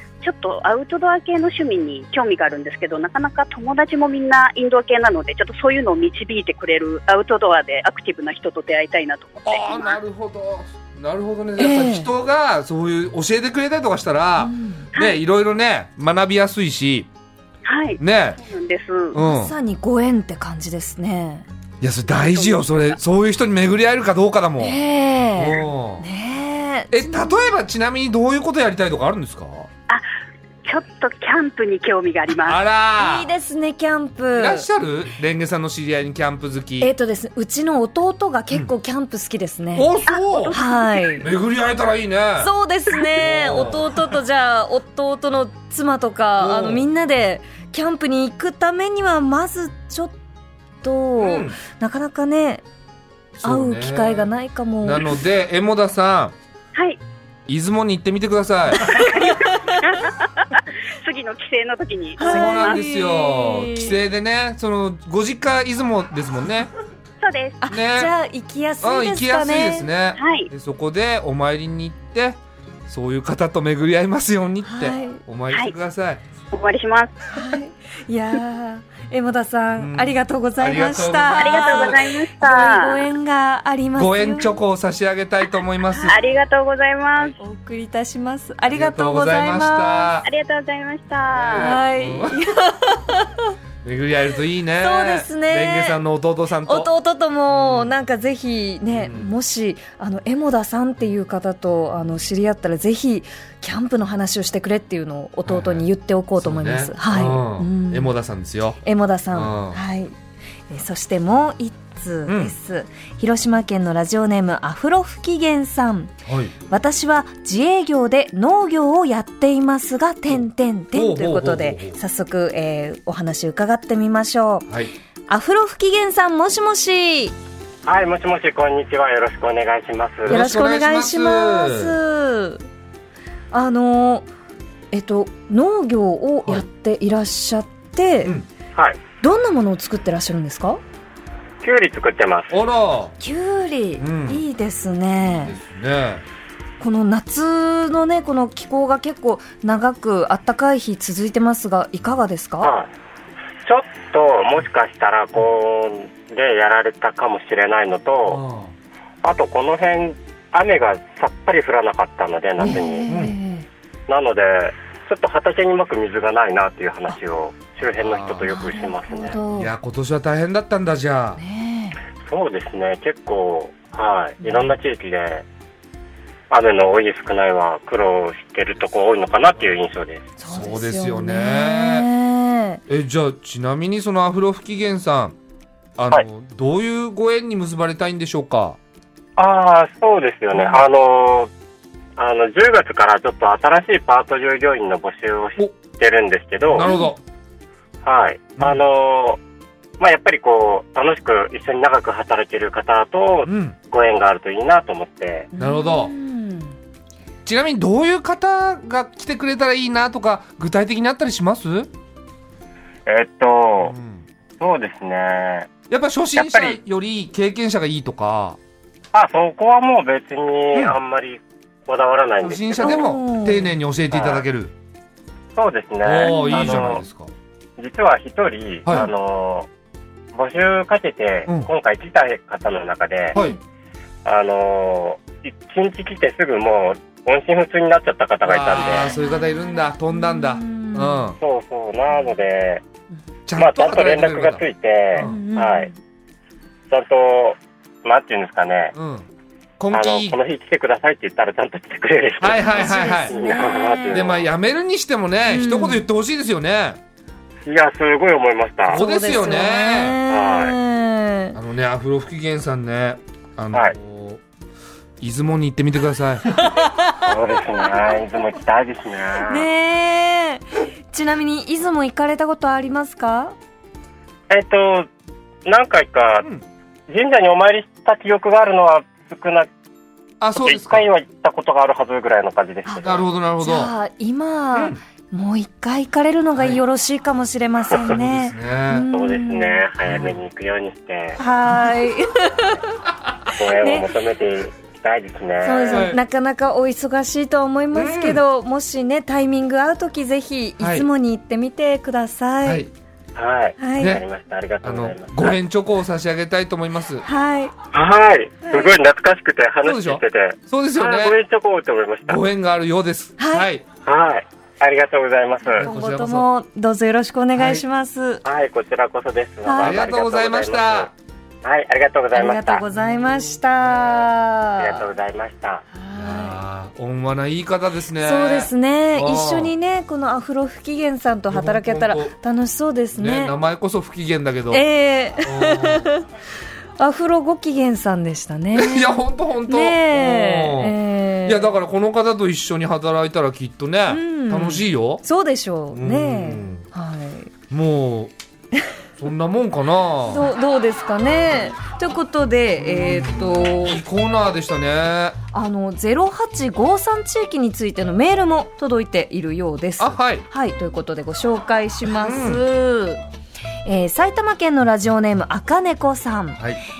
ちょっとアウトドア系の趣味に興味があるんですけどなかなか友達もみんなインドア系なのでちょっとそういうのを導いてくれるアウトドアでアクティブな人と出会いたいなと思ってああ今なるほどなるほどねええやっぱり人がそういう教えてくれたりとかしたら、うんねいろいろね学びやすいしはいねそうなんです、うあんまさにご縁って感じですねいやそれ大事よそれそういう人に巡り合えるかどうかだもん、ねえうんねええ例えばちなみにどういうことやりたいとかあるんですかちょっとキャンプに興味がありますあらいいですねキャンプいらっしゃるレンゲさんの知り合いにキャンプ好きえっ、とですねうちの弟が結構キャンプ好きですね、おそうはい巡り会えたらいいねそうですねおー弟とじゃあ弟の妻とかおーあのみんなでキャンプに行くためにはまずちょっと、うんなかなかね会そううね機会がないかもなので江モ田さんはい出雲に行ってみてくださいそう次の帰省の時にはいなんですよはい帰省でねそのご実家出雲ですもんねそうですあ、ねじゃあ行きやすいうん行できすかやすいねですねはいでそこでお参りに行ってそういう方と巡り合いますようにって、はいお参りしてください、終わりしますはいいやー江本さん、うんありがとうございましたあありがとうございましたご縁がありますようごに縁チョコを差し上げたいと思いますありがとうございますお送りいたしますありがとうございますあありがとうございました、はりい がとうございましたうん巡り合えるといいねそうですねレンゲさんの弟さんと弟ともうんなんかぜひね、うんもしあのエモダさんっていう方とあの知り合ったらぜひキャンプの話をしてくれっていうのを弟に言っておこうと思います。そうねはい、うんうんエモダさんですよエモダさうんん、はい。えーそしてもう一通です、広島県のラジオネームアフロ不機嫌さん。はい私は自営業で農業をやっていますが、てんてんてんということほうほうほうほうでほ、う早速、えーお話伺ってみましょう。はいアフロ不機嫌さん、もしもし。はい、もしもし、こんにちは。よろしくお願いします。よよろろししくくおお願願いいししま。ますあのえっと農業をやっていらっしゃって、いうんはい。どんなものを作ってらっしゃるんですか？きゅうり作ってます。あらきゅうり、うんいいですでね。すねこの夏のねこの気候が結構長く暖かい日続いてますがいかがですか？はい。ちょっと、もしかしたら、こう、でやられたかもしれないのと、ああと、この辺、雨がさっぱり降らなかったので、夏に。えなので、ちょっと畑にうまく水がないなっていう話を、周辺の人とえよくしますなねる。ほーいどや今年は大変だったんだじゃねえそうですね、結構、はい。いろんな地域で、雨の多い少ないは苦労してるとこ多いのかなっていう印象です。あそうですよそうですよねね。えじゃあちなみにそのアフロ不機嫌さんあの、はいどういうご縁に結ばれたいんでしょうかああ、そうですよね。うんあの、あの、10月からちょっと新しいパート従業員の募集をしてるんですけど、なるほど。はい。うんあの、まあ、やっぱりこう、楽しく一緒に長く働ける方とうん。ご縁があるといいなと思って、なるほどうんちなみにどういう方が来てくれたらいいなとか、具体的にあったりします、うえっと、ん、そうですね。やっぱ初心やっぱ者りより経験者がいいとか、あ、そこはもう別うにんあんまりこだわらないんで初すけ心ど、者でも丁寧に教えていただける。そうですね。おおあー、いいじゃないので、すか。実は一人、はいあの、募集かけて、うん今回来た方の中で、はい。あのー、一日来てすぐもう音信不通になっちゃった方がいたあーんで、そういう方いるんだ。飛んだんだ。ううん。んそうそう、なので、ちまあ、ちゃんと連働いてくれ絡がるつ方いてう、んはいちゃんと、なんていうんですかね、うん。あ根の、気この日来てくださいって言ったらちゃんと来てくれる人。はいはいはいはいそういいなっていですねうのはで、まあ、やめるにしてもうね、ん一言言ってほしいですよね。いや、すごい思いました。そうですよねはいあのね、アフロ不機嫌さんね、あの、はい出雲に行ってみてください。そうですね。いつも行きたいですね。ねえちなみに出雲行かれたことありますかえっと、何回かうん、神社にお参りした記憶があるのは少なく あ、そうて、で一すか。回は行ったことがあるはずぐらいの感じですけど。なるほど、なるほじど。ゃあ今、うんもう一回行かれるのがはいよろしいかもしれませんそうですね。ね。そうですね。早めに行くようにして、はい。応援を求めていきたいですね。そうですはね。いなかなかお忙しいと思いますけど、もしね、タイミング合うとき、ぜひ、いはいつもに行ってみてください。ははい。い。はい。はい。わねかりました。ありがとあうござのいます。、ご縁チョコを差し上げたいと思います。はい。すごい懐かしくて話してて。そうですよあーごね。めんチョコって思いました。ご縁があるようです。はいはい。はい。ありがとうございます。はい今後とも、どうぞよろしくお願いします。はい、こちらこそです。はいありがとうございました。。はい、ありがとうござあいりまがしとたう。ございましありがとうた。ございました。はいあー温和ないい方ですね。そうですね。あー一緒にね、このアフロ不機嫌さんと働けたらいやほんと楽しそうですねね名。前こそ不機嫌だけど。ええうアフロご機嫌さんでしたね。んいや、ほんとほんねと。うんえええいやだからこの方と一緒に働いたらきっとね、うん楽しいよそうでしょううねん。はい。もうそんなもんかなどうどうですかね。ということで、えーっといいコーナーでしたねあの0853地域についてのメールも届いているようです。あはいはい、ということでご紹介します。えー埼玉県のラジオネーム赤猫さんはい